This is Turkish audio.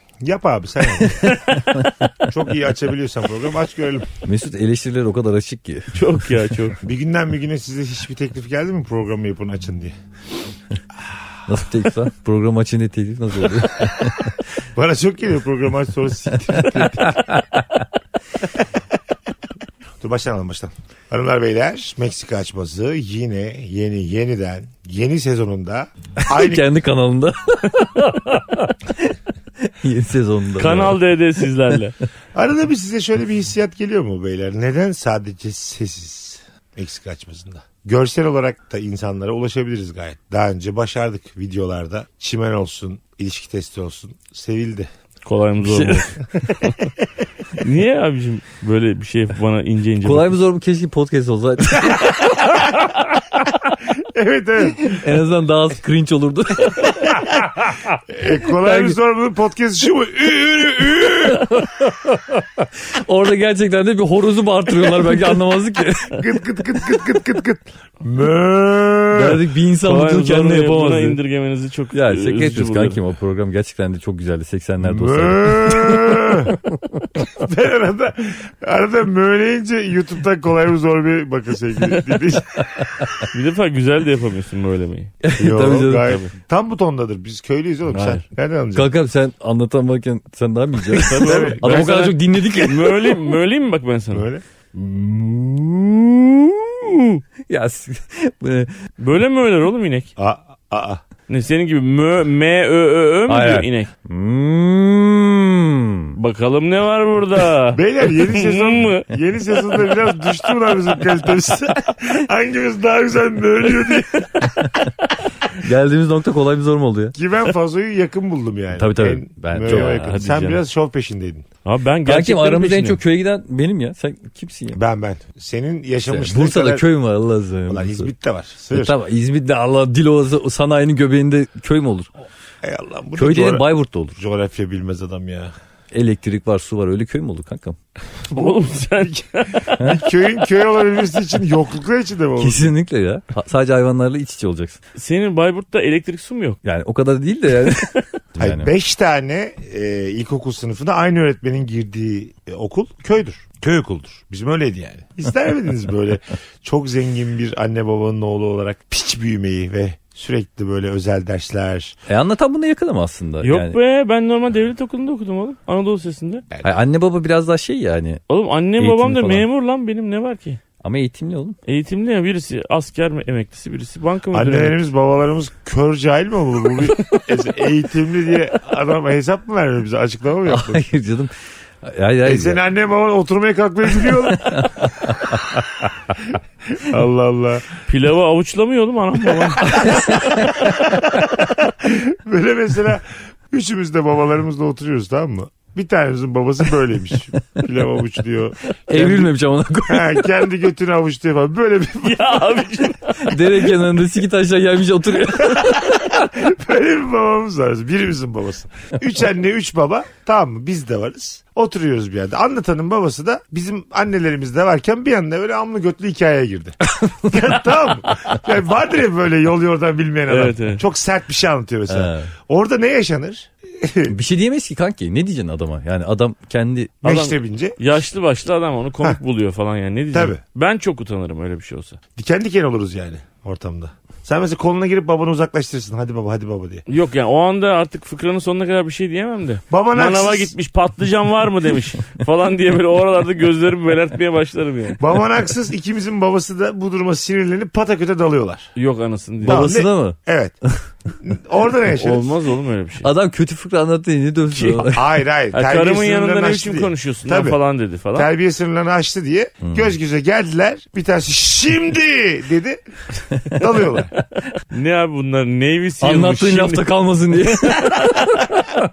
yap abi sen yap. Çok iyi açabiliyorsan programı aç görelim. Mesut eleştiriler o kadar açık ki. Çok ya çok. Bir günden bir güne size hiçbir teklif geldi mi programı yapın açın diye. Nasıl teklif lan? Program açınca teklif nasıl oluyor? Bana çok geliyor programı aç sonra siktir. Dur başlayalım baştan. Hanımlar beyler Meksika açması yine yeni yeniden yeni sezonunda aynı Kendi kanalında. Yeni sezonunda. Kanal DD sizlerle. Arada bir size şöyle bir hissiyat geliyor mu beyler? Neden sadece sessiz Meksika açmasında? Görsel olarak da insanlara ulaşabiliriz gayet. Daha önce başardık videolarda. Çimen olsun, ilişki testi olsun. Sevildi. Kolay mı şey- zor mu? Niye abicim böyle bir şey bana ince ince? Kolay mı zor mu? Keşke podcast olsaydı. Evet evet. en azından daha az cringe olurdu. E, kolay bir soru bunun podcast işi bu. Orada gerçekten de bir horozu bağırtırıyorlar belki anlamazdık ki. Gıt gıt gıt gıt gıt gıt gıt. Mö. Derdik bir insan Kolay bunu mı zor mu? kendine Buna yapamazdı. indirgemenizi çok Ya e, şaka üzücü etmiyoruz buluyorum. kankim o program gerçekten de çok güzeldi 80'lerde olsaydı. Mö. ben arada arada möleyince YouTube'dan kolay mı zor bir bakın sevgili dinleyici. Bir defa güzel de yapamıyorsun böylemeyi. Yok Tabii canım. gayet. Tam bu tondadır. Biz köylüyüz oğlum. Hayır. Sen nereden anlayacaksın? Kankam sen anlatan varken sen daha mı yiyeceksin? Tabii. Adam Ben o kadar sana- çok dinledi ki. Möleyim, möleyim mi bak ben sana? Böyle. ya s- bu ne? Böyle mi öler oğlum inek? Aa, aa. Ne senin gibi mö, m, ö, ö, ö mü Hayır. diyor inek? Hmm. Bakalım ne var burada? Beyler yeni sezon mı? Yeni sezonda biraz düştü ulan bizim kalitemiz. Hangimiz daha güzel mölüyor diye. Geldiğimiz nokta kolay mı zor mu oldu ya? Ki ben Fazo'yu yakın buldum yani. Tabii, tabii. En Ben mölüye çok- yakın. Hadi Sen canım. biraz şov peşindeydin. Abi ben gerçekten Kankim aramızda en çok köye giden benim ya. Sen kimsin ya? Ben ben. Senin yaşamışlığın Bursa'da kadar- köy mü var Allah azze? Ulan İzmit'te var. E, Sır. tamam İzmit'te Allah Dilovası sanayinin göbeğinde köy mü olur? Ey Allah'ım bu Köy ne değil coğra- Bayburt'ta olur. coğrafya bilmez adam ya. Elektrik var su var öyle köy mü olur kankam? Oğlum sen Köyün köy olabilmesi için yokluklar içinde mi olur? Kesinlikle ya. Ha- sadece hayvanlarla iç içe olacaksın. senin Bayburt'ta elektrik su mu yok? Yani o kadar değil de yani. Hayır, Yani beş tane e, ilkokul sınıfında aynı öğretmenin girdiği e, okul köydür. Köy okuldur. Bizim öyleydi yani. İster miydiniz böyle çok zengin bir anne babanın oğlu olarak piç büyümeyi ve sürekli böyle özel dersler. E anlatan bunu yakalama aslında. Yok yani, be ben normal devlet okulunda okudum oğlum. Anadolu Sesi'nde. Hayır, anne baba biraz daha şey yani. Oğlum annem Eğitimli babam da falan. memur lan benim ne var ki? Ama eğitimli oğlum. Eğitimli ya birisi asker mi emeklisi birisi banka müdürü. Annelerimiz babalarımız kör cahil mi olur? Bu bir e- eğitimli diye adam hesap mı vermiyor bize? Açıklama mı yaptı? hayır canım. Hayır hayır. E senin annen baban oturmaya kalkmayı biliyor oğlum. Allah Allah. Pilava avuçlamıyor oğlum anam babam. Böyle mesela üçümüz de babalarımızla oturuyoruz tamam mı? Bir tanemizin babası böyleymiş. Pilav avuçluyor. Evrilmemiş ama Ha, kendi götünü avuçluyor falan. Böyle bir, ya abicim. dere kenarında siki taşlar gelmiş oturuyor. böyle bir babamız var. Birimizin babası. Üç anne, üç baba. Tamam mı? Biz de varız. Oturuyoruz bir yerde. Anlatanın babası da bizim annelerimiz de varken bir anda böyle amlı götlü hikayeye girdi. Ya, tamam mı? Yani vardır ya böyle yol yordan bilmeyen adam. Evet, evet. Çok sert bir şey anlatıyor mesela. Evet. Orada ne yaşanır? bir şey diyemeyiz ki kanki. Ne diyeceksin adama? Yani adam kendi Adam- Meşte bince. Yaşlı başlı adam onu komik buluyor falan yani ne diyeceğim. Tabii. Ben çok utanırım öyle bir şey olsa. Diken diken oluruz yani ortamda. Sen mesela koluna girip babanı uzaklaştırırsın. Hadi baba hadi baba diye. Yok yani o anda artık fıkranın sonuna kadar bir şey diyemem de. Baban Manava haksız. gitmiş patlıcan var mı demiş falan diye böyle oralarda gözlerimi belertmeye başlarım yani. Baban haksız ikimizin babası da bu duruma sinirlenip pataköte dalıyorlar. Yok anasını diye. babasına mı? Evet. Orada ne yaşarız? Olmaz oğlum öyle bir şey. Adam kötü fıkra anlattı ne Şey dövsün ona? Hayır hayır. Ha, Terbiye karımın sınırlarını yanında ne aştı biçim diye. konuşuyorsun lan Tabii. falan dedi falan. Terbiye sınırlarını aştı diye göz göze geldiler. Bir tanesi şimdi dedi. Dalıyorlar. Ne abi bunlar Navy Seal'mış. Anlattığın Şimdi- lafta kalmasın diye.